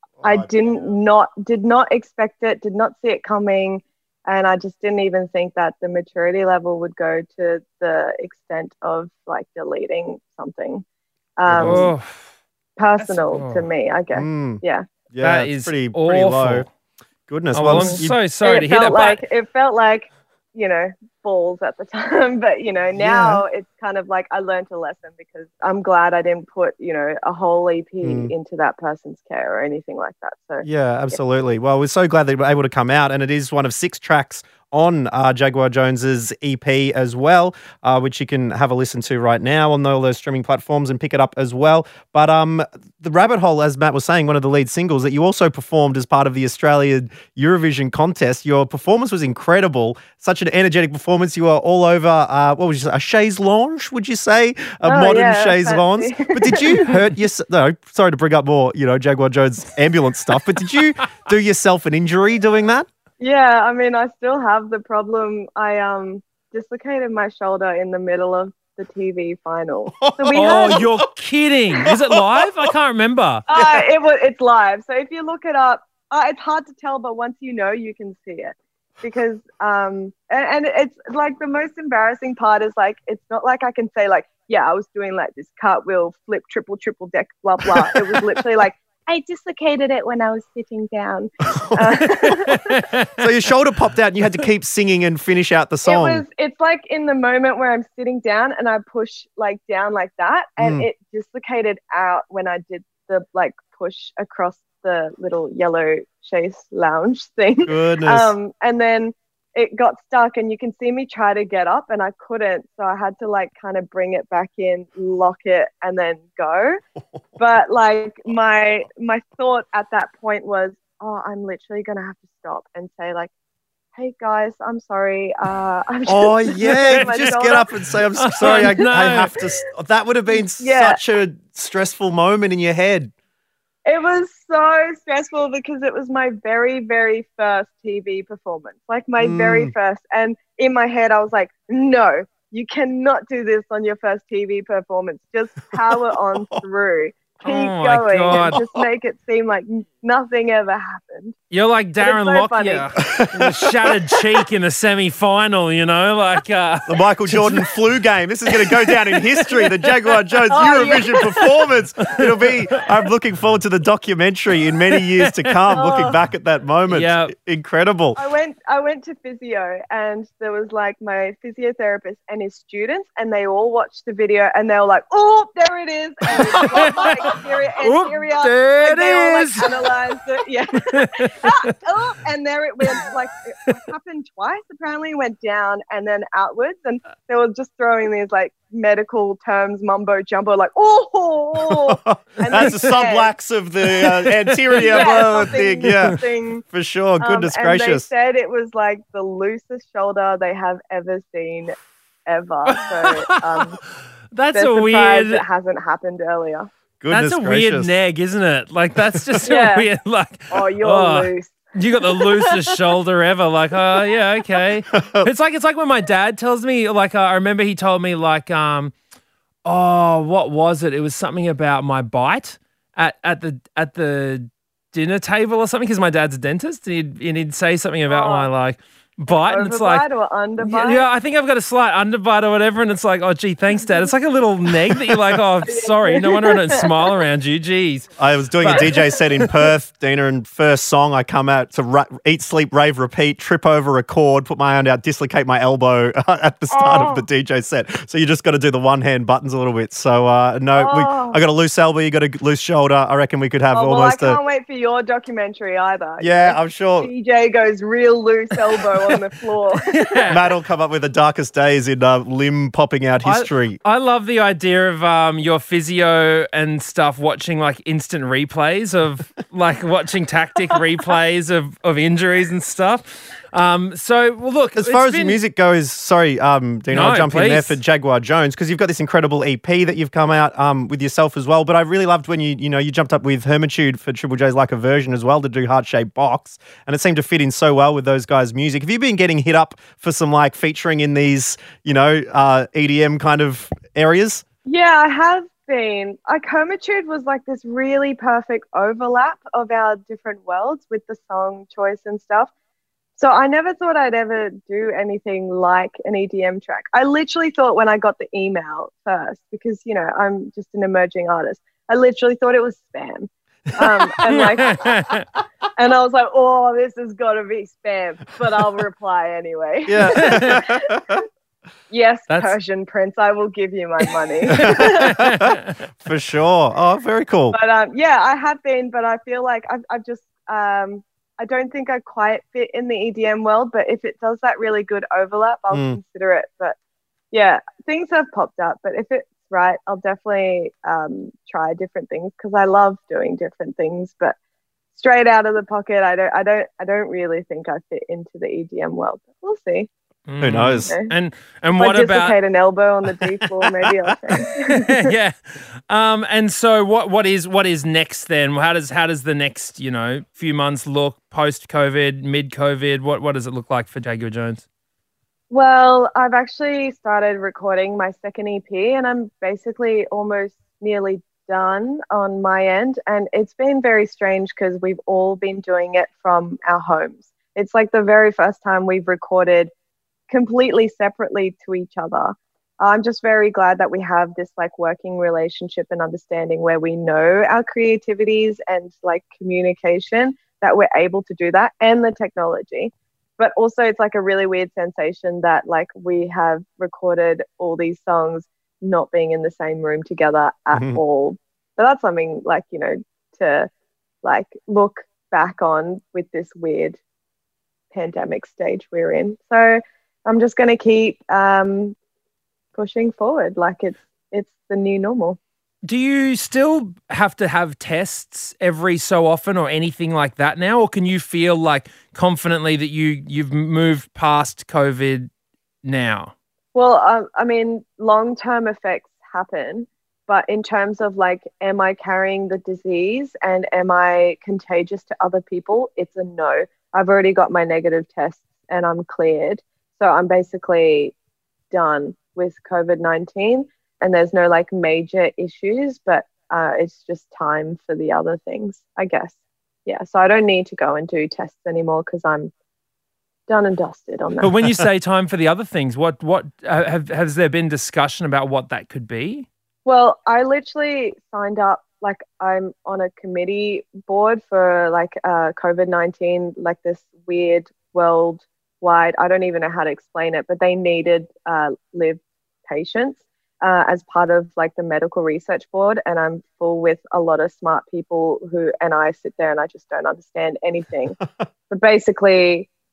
I didn't not did not expect it, did not see it coming, and I just didn't even think that the maturity level would go to the extent of like deleting something um, oh, personal to oh. me. I guess. Mm, Yeah, yeah, that it's is pretty awful. pretty low. Goodness, Oh, well, well, I'm you- so sorry to hear that. felt but- it felt like you know balls at the time, but you know now it's kind of like I learned a lesson because I'm glad I didn't put you know a whole EP Mm. into that person's care or anything like that. So Yeah, absolutely. Well, we're so glad that we're able to come out, and it is one of six tracks on uh, Jaguar Jones's EP as well, uh, which you can have a listen to right now on all those streaming platforms and pick it up as well. But um, the Rabbit Hole, as Matt was saying, one of the lead singles that you also performed as part of the Australian Eurovision contest. Your performance was incredible. Such an energetic performance. You were all over. Uh, what would you say? A chaise lounge? Would you say a Oh, modern yeah, chaise lounge? But did you hurt yourself? No, sorry to bring up more, you know, Jaguar Jones ambulance stuff. But did you do yourself an injury doing that? Yeah, I mean, I still have the problem. I um dislocated my shoulder in the middle of the TV final. So we Oh, had, you're kidding! Was it live? I can't remember. uh, it was it's live. So if you look it up, uh, it's hard to tell, but once you know, you can see it. Because um and, and it's like the most embarrassing part is like it's not like I can say like yeah I was doing like this cartwheel flip triple triple deck blah blah. It was literally like I dislocated it when I was sitting down. Uh, So your shoulder popped out and you had to keep singing and finish out the song. It was. It's like in the moment where I'm sitting down and I push like down like that, and Mm. it dislocated out when I did the like push across the little yellow chaise lounge thing. Goodness. Um, and then it got stuck, and you can see me try to get up, and I couldn't, so I had to like kind of bring it back in, lock it, and then go. but like my my thought at that point was, oh, I'm literally gonna have to stop and say like. Hey guys, I'm sorry. Uh, I'm just Oh yeah, my just get up and say I'm s- sorry. I, no. I have to. That would have been Yeah. such a stressful moment in your head. It was so stressful because it was my very, very first TV performance, like my very Mm. first. And in my head, I was like, no, you cannot do this on your first TV performance. Just power on through. Keep Oh going and just make it seem like nothing ever happened. You're like Darren so. Lockyer, with a shattered cheek in the semi-final. You know, like uh, The Michael Jordan flu game. This is going to go down in history. The Jaguar Jones Oh, yeah. Eurovision performance. It'll be. I'm looking forward to the documentary in many years to come. Looking Oh. back at that moment. Yep. Incredible. I went I went to physio and there was like my physiotherapist and his students and they all watched the video and they were like, oh, there it is. And it's like, anterior, Oop, anterior. there like, it they all, like, is. analyzed it. Yeah. Ah, oh, and there it went. Like it happened twice. Apparently, went down and then outwards. And they were just throwing these like medical terms, mumbo jumbo, like oh. And That's the sublax of the uh, anterior Yeah, thing. Yeah, for sure. um, Goodness and gracious. they said it was like the loosest shoulder they have ever seen, ever. So um, that's a weird. it hasn't happened earlier. Goodness That's a gracious. weird neg, isn't it? Like that's just a weird. Like Oh, you're Oh. loose. you got the loosest shoulder ever. Like, oh yeah, okay. It's like it's like when my dad tells me. Like, uh, I remember he told me like, um, oh, what was it? It was something about my bite at at the at the dinner table or something because my dad's a dentist and he'd, and he'd say something about Oh. my like bite, and it's like. Or underbite? Yeah, yeah, I think I've got a slight underbite or whatever, and it's like, oh, gee, thanks, Dad. It's like a little neg that you're like, oh, sorry, no wonder I don't smile around you. Jeez. I was doing a DJ set in Perth, Dina, and first song I come out to ra- eat, sleep, rave, repeat, trip over a cord, put my hand out, dislocate my elbow at the start of the DJ set. So you just got to do the one hand buttons a little bit. So uh, no, we, Oh. I got a loose elbow, you got a loose shoulder. I reckon we could have Oh, well, I can't a wait for your documentary either. yeah. I'm sure DJ goes real loose elbow on the floor. Matt will come up with the darkest days in uh, limb popping out I- history. I, love the idea of um, your physio and stuff watching like instant replays of like watching tactic replays of, of injuries and stuff. Um, so, well, look, As far as been- music goes, sorry, um, Dino, I'll No, jump in there for Jaguar Jones because you've got this incredible EP that you've come out um, with yourself as well. But I really loved when you, you know, you jumped up with Hermitude for Triple J's like a version as well to do Heart Shaped Box, and it seemed to fit in so well with those guys' music. Have you been getting hit up for some like featuring in these, you know, uh, EDM kind of areas? Yeah, I have been. Like, Hermitude was like this really perfect overlap of our different worlds with the song choice and stuff. So I never thought I'd ever do anything like an EDM track. I literally thought when I got the email first, because, you know, I'm just an emerging artist, I literally thought it was spam. Um, and like, and I was like, oh, this has got to be spam, but I'll reply anyway. Yeah. Yes, That's- Persian Prince, I will give you my money. for sure. Oh, very cool. but um, yeah, I have been, but I feel like I've, I've just um, I don't think I quite fit in the EDM world. But if it does that really good overlap, I'll Mm. consider it. But yeah, things have popped up. But if it's right, I'll definitely um, try different things because I love doing different things. But straight out of the pocket, I don't, I don't, I don't really think I fit into the EDM world. But we'll see. Who knows? Okay. And and what I about dislocate an elbow on the D floor, maybe I'll change. yeah. Um, and so what what is what is next then? How does how does the next, you know, few months look post COVID, mid COVID? What what does it look like for Jaguar Jones? Well, I've actually started recording my second EP and I'm basically almost nearly done on my end. And it's been very strange because we've all been doing it from our homes. It's like the very first time we've recorded completely separately to each other. I'm just very glad that we have this like working relationship and understanding where we know our creativities and like communication that we're able to do that and the technology but also it's like a really weird sensation that like we have recorded all these songs not being in the same room together at Mhm. all but that's something like you know to like look back on with this weird pandemic stage we're in so i'm just going to keep um pushing forward like it's it's the new normal Do you still have to have tests every so often or anything like that now? Or can you feel like confidently that you you've moved past COVID now? Well, um, I mean, long term effects happen, but in terms of like, am I carrying the disease and am I contagious to other people? It's a no. I've already got my negative tests and I'm cleared. So I'm basically done with COVID 19 and there's no like major issues, but uh, it's just time for the other things, I guess. Yeah. So I don't need to go and do tests anymore because I'm done and dusted on that. But when you say time for the other things, what what uh, have has there been discussion about what that could be? Well, I literally signed up. Like, I'm on a committee board for like uh, COVID 19, like this weird worldwide. I don't even know how to explain it, but they needed uh, live patients uh, as part of like the medical research board. And I'm full with a lot of smart people who, and I sit there and I just don't understand anything. but basically,